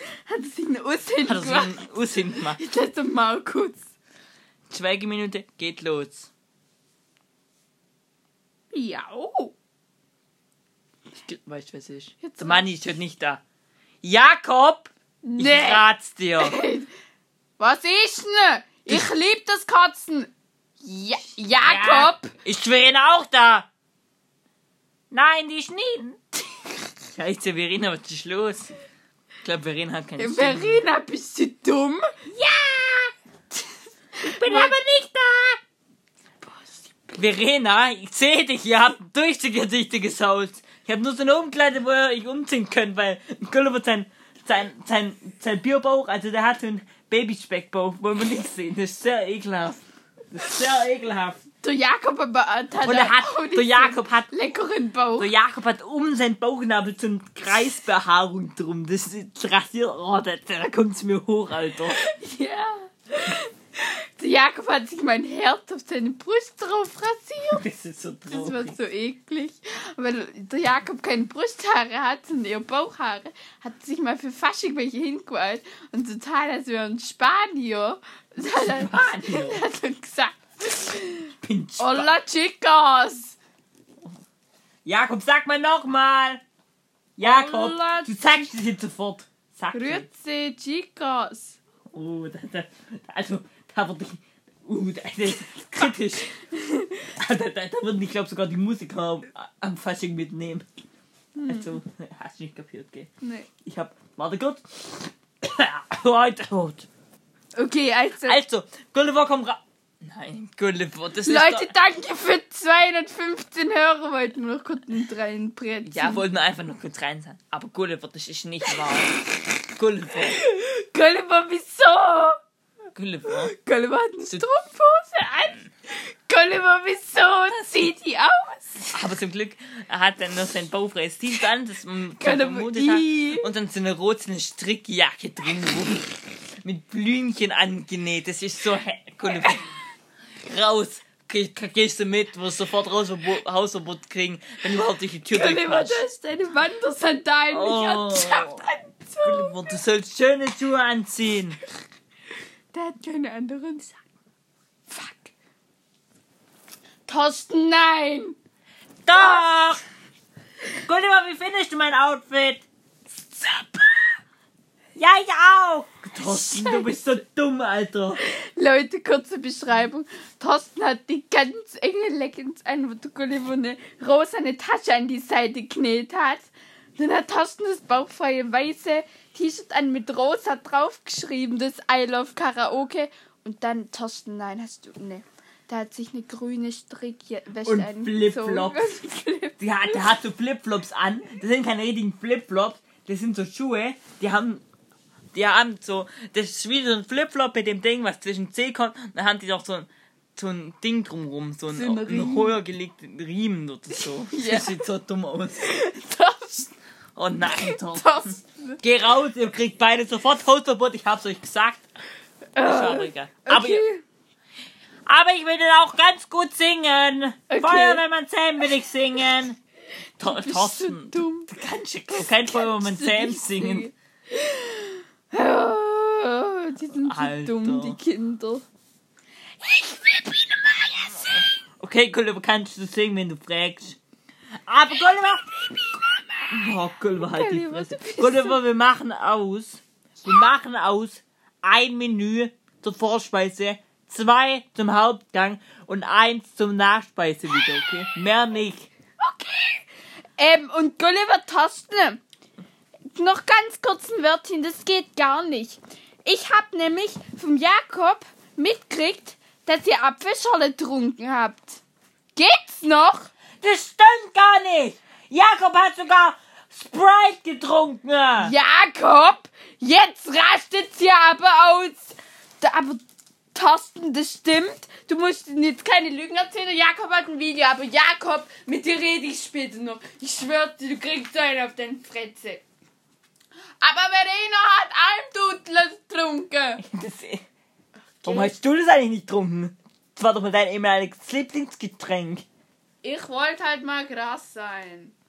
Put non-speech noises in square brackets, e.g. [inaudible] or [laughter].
Hat er sich eine Us Hat er Also so hingemacht? einen Us hingemacht. Jetzt heißt er Markus. Schweigeminute geht los. Ja. Ich glaub, Weißt du, was ist? Jetzt der Manni ist heute nicht da. Jakob! Ich Nee. rat's dir! Was ist denn? Ich lieb das Katzen. Ja [laughs] Jakob. Ja, Ist Verena auch da? Nein, die ist [laughs] nie. Scheiße, Verena, was ist los? Ich glaube, Verena hat keine Stimme. Verena, bist du dumm? Ja! Ich bin aber nicht da! Verena, ich sehe dich, ihr habt ein durchsichtiges Haus. Ich habe nur so eine Umkleide, wo ihr euch umziehen könnt, weil Gulliver sein, sein, sein, sein Bierbauch, also der hat so einen Babyspeckbauch, wollen wir nicht sehen. Das ist sehr ekelhaft. Das ist sehr ekelhaft. Der Jakob aber hat Und er hat, auch der diesen Jakob hat, leckeren Bauch. der Jakob hat um seinen Bauchnabel so eine Kreisbehaarung drum. Das ist rasiert, oh, da, da kommt's mir hoch, Alter. Ja. Der Jakob hat sich mein Herz auf seine Brust drauf rasiert. Das ist so traurig. Das war so eklig. Weil der Jakob keine Brusthaare hat, sondern eher Bauchhaare, hat sich mal für Fasching welche hingeholt und total, als wäre er ein Spanier. Und Hat er, Spanier? hat er gesagt, Pinch. hola chicos! Jakob, sag mal nochmal. Jakob, Hola. du sagst es jetzt sofort. Sag mal. Oh, Grüezi chicos! Oh, da, da, also, da wird ich. Uh, da- das ist kritisch. [laughs] da, da, da würden, ich glaube, sogar die Musiker am, am Fasching mitnehmen. Hm. Also, hast du nicht kapiert, gell? Nee. Ich hab. Warte kurz. [coughs] Heute. Okay, also, Also, Gulliver, komm ra. Nein, Gulliver, das ist. Leute, doch- danke für 215 Hörer. Wollten wir noch kurz mit reinbrechen. Ja, wollten wir einfach noch kurz rein sein. Aber Gulliver, das ist nicht [laughs] wahr. Gulliver, Gulliver, wieso? Gulliver. Gulliver hat eine Strumpfhose an. Gulliver, wieso sieht die aus? Aber zum Glück hat er noch sein baufreies T-Shirt an, das man Keine vermutet Ii. hat. Und dann so eine rote Strickjacke drin, wo- [laughs] mit Blümchen angenäht. Das ist so hä- [laughs] Kunde, Raus! Geh- Gehst du mit, wirst sofort raus, Verbo- Hausverbot kriegen, wenn du überhaupt durch die Tür Gulliver, du durchquatschst. hast deine Wandersandalen Oh. nicht ernsthaft angezogen. Gulliver, Du sollst schöne Schuhe anziehen. Der hat keine anderen Sachen. Fuck. Thorsten, nein. Doch! Gulliver, wie findest du mein Outfit? Super! Ja, ich auch! Thorsten, du bist so dumm, Alter. Leute, kurze Beschreibung. Thorsten hat die ganz enge Leggings an, wo der Gulliver eine rosane Tasche an die Seite genäht hat. Dann hat Thorsten das bauchfreie weiße T-Shirt an mit rosa draufgeschrieben, das I Love Karaoke. Und dann Thorsten, nein, hast du, ne. Da hat sich eine grüne Strickwäsche Und angezogen. [laughs] Flipflops. Die hat, der hat so Flipflops an. Das sind keine richtigen Flipflops. Das sind so Schuhe. Die haben, die haben so, das ist wie so ein Flipflop mit dem Ding, was zwischen C kommt. Dann haben die doch so ein, so ein Ding drumrum, so ein, So ein Riemen. höher gelegten Riemen oder [laughs] so. Das sieht so dumm aus. Thorsten, Oh nein, Thorsten. Thorsten. Geh raus, ihr kriegt beide sofort Hausverbot. Ich hab's euch gesagt. Ist aber egal. Aber, Äh, Okay. ihr, aber ich will dann auch ganz gut singen. Okay. Feuerwehrmann Sam will ich [laughs] singen. Thor- Bist Thorsten, du dumm? kannst du kein Feuerwehrmann Sam um singen. Oh, die sind so Alter. dumm, die Kinder. Okay, Gulliver, kannst du singen, wenn du fragst. Aber Gulliver... Oh, Gulliver, halt die Gulliver, Fresse. du bist Gulliver, wir machen aus. Wir machen aus ein Menü zur Vorspeise, zwei zum Hauptgang und eins zum Nachspeise wieder, okay? Mehr nicht. Ähm, und Gulliver Thorsten, noch ganz kurz ein Wörtchen, das geht gar nicht. Ich hab nämlich vom Jakob mitgekriegt, dass ihr Apfelschorle getrunken habt. Geht's noch? Das stimmt gar nicht! Jakob hat sogar Sprite getrunken! Ja. Jakob, jetzt rastet's ja aber aus. Da, aber Thorsten, das stimmt. Du musst ihnen jetzt keine Lügen erzählen. Jakob hat ein Video, aber Jakob, mit dir rede ich später noch. Ich schwör dir, du kriegst einen auf deine Fretze. Aber Verena hat Almdudler getrunken. Warum hast du das eigentlich nicht getrunken? Das war doch mal dein ehemaliges Lieblingsgetränk. Ich wollte halt mal krass sein.